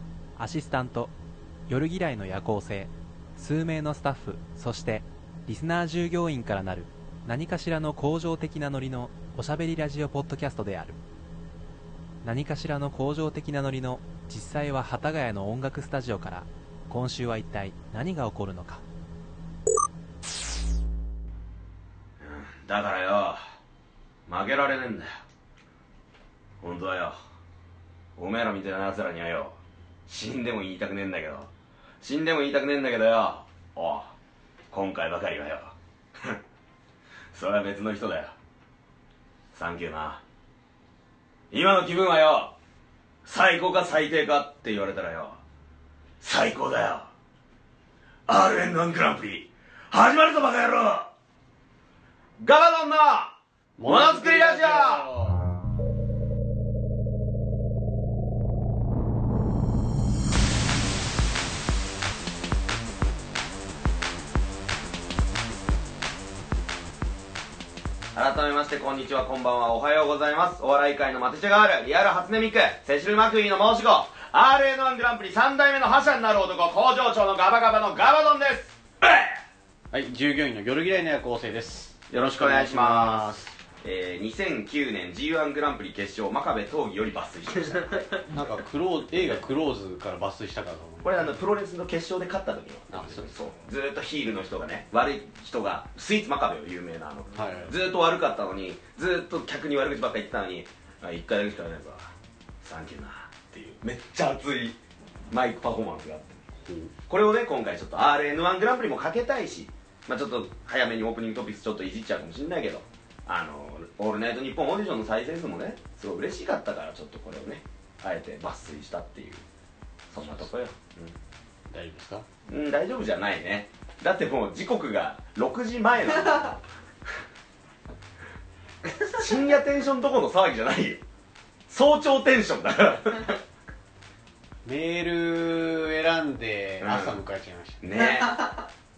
アシスタント夜嫌いの夜行性数名のスタッフそしてリスナー従業員からなる何かしらの向上的なノリのおしゃべりラジオポッドキャストである何かしらの向上的なノリの実際は幡ヶ谷の音楽スタジオから今週は一体何が起こるのかだからよ負けられねえんだよ本当はよおめえらみたいな奴らにはよ死んでも言いたくねえんだけど死んでも言いたくねえんだけどよおう今回ばかりはよ それは別の人だよサンキューな今の気分はよ最高か最低かって言われたらよ最高だよ RN1 グランプリ始まるぞバカ野郎ガバドンのものづくりラジオ改めましてこんにちはこんばんはおはようございますお笑い界のマテ茶があるリアル初音ミクセシル・マクイーの申し子 RN1 グランプリ3代目の覇者になる男工場長のガバガバのガバドンですはい、従業員の夜嫌いの夜行性です。よろしよろしくお願いします。えー、2009年 G1 グランプリ決勝真壁闘技より抜粋しましたなんかクロー映画クローズから抜粋したからと思 これあのプロレスの決勝で勝った時のあそうですそうずーっとヒールの人がね悪い人がスイーツ真壁を有名なあの、はいはいずーっと悪かったのにずーっと客に悪口ばっか言ってたのにあ一回だけしかやらないぞサンキューなっていうめっちゃ熱いマイクパフォーマンスがあってこれをね今回ちょっと RN1 グランプリもかけたいし、まあ、ちょっと早めにオープニングトピックスちょっといじっちゃうかもしれないけど「あのオールナイトニッポン」オーディションの再生数もねすごい嬉しかったからちょっとこれをねあえて抜粋したっていうそんなとこよ、大丈夫ですかうん、うん、大丈夫じゃないねだってもう時刻が6時前なん だ深夜テンションどこの騒ぎじゃないよ早朝テンションだからメール選んでうん朝迎えちゃいましね